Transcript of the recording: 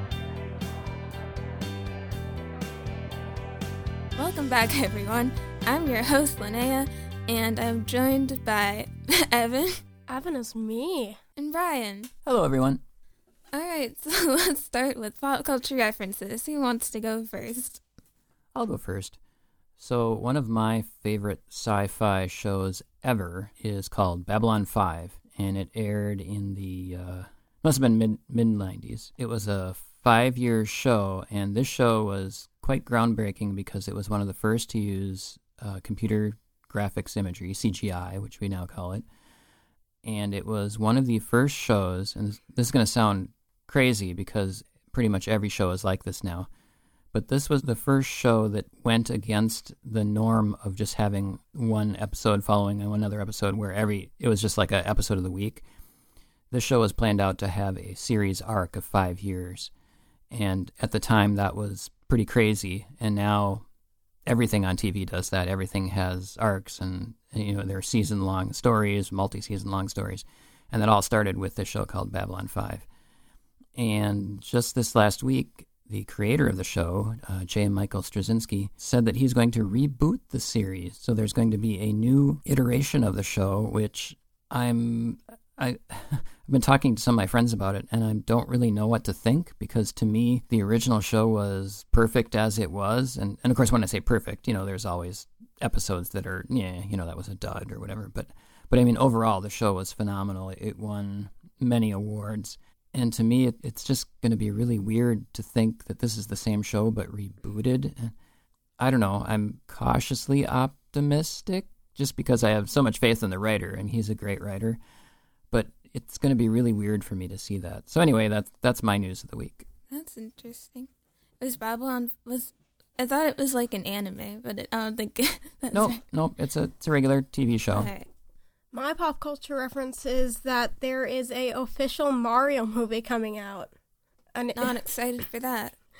Welcome back, everyone. I'm your host, Linnea, and I'm joined by Evan Evan is me. and Brian. Hello, everyone. All right, so let's start with pop culture references. Who wants to go first? I'll go first. So, one of my favorite sci fi shows ever is called Babylon 5, and it aired in the, uh, must have been mid mid 90s. It was a five year show, and this show was quite groundbreaking because it was one of the first to use uh, computer graphics imagery, CGI, which we now call it. And it was one of the first shows, and this is going to sound crazy because pretty much every show is like this now. But this was the first show that went against the norm of just having one episode following another episode where every it was just like an episode of the week. This show was planned out to have a series arc of five years. And at the time that was pretty crazy. And now everything on TV does that. Everything has arcs and you know, there are season long stories, multi season long stories. And that all started with this show called Babylon Five. And just this last week, the creator of the show, uh, J. Michael Straczynski, said that he's going to reboot the series. So there's going to be a new iteration of the show, which I'm I, I've been talking to some of my friends about it, and I don't really know what to think because to me, the original show was perfect as it was. And, and of course, when I say perfect, you know, there's always episodes that are, yeah, you know, that was a dud or whatever. But, but I mean, overall, the show was phenomenal. It won many awards. And to me, it, it's just going to be really weird to think that this is the same show but rebooted. I don't know. I'm cautiously optimistic just because I have so much faith in the writer, and he's a great writer. But it's going to be really weird for me to see that. So anyway, that's that's my news of the week. That's interesting. Was Babylon was I thought it was like an anime, but it, I don't think that's Nope, right. nope. It's a it's a regular TV show. Right. My pop culture reference is that there is a official Mario movie coming out. An, Not excited for that.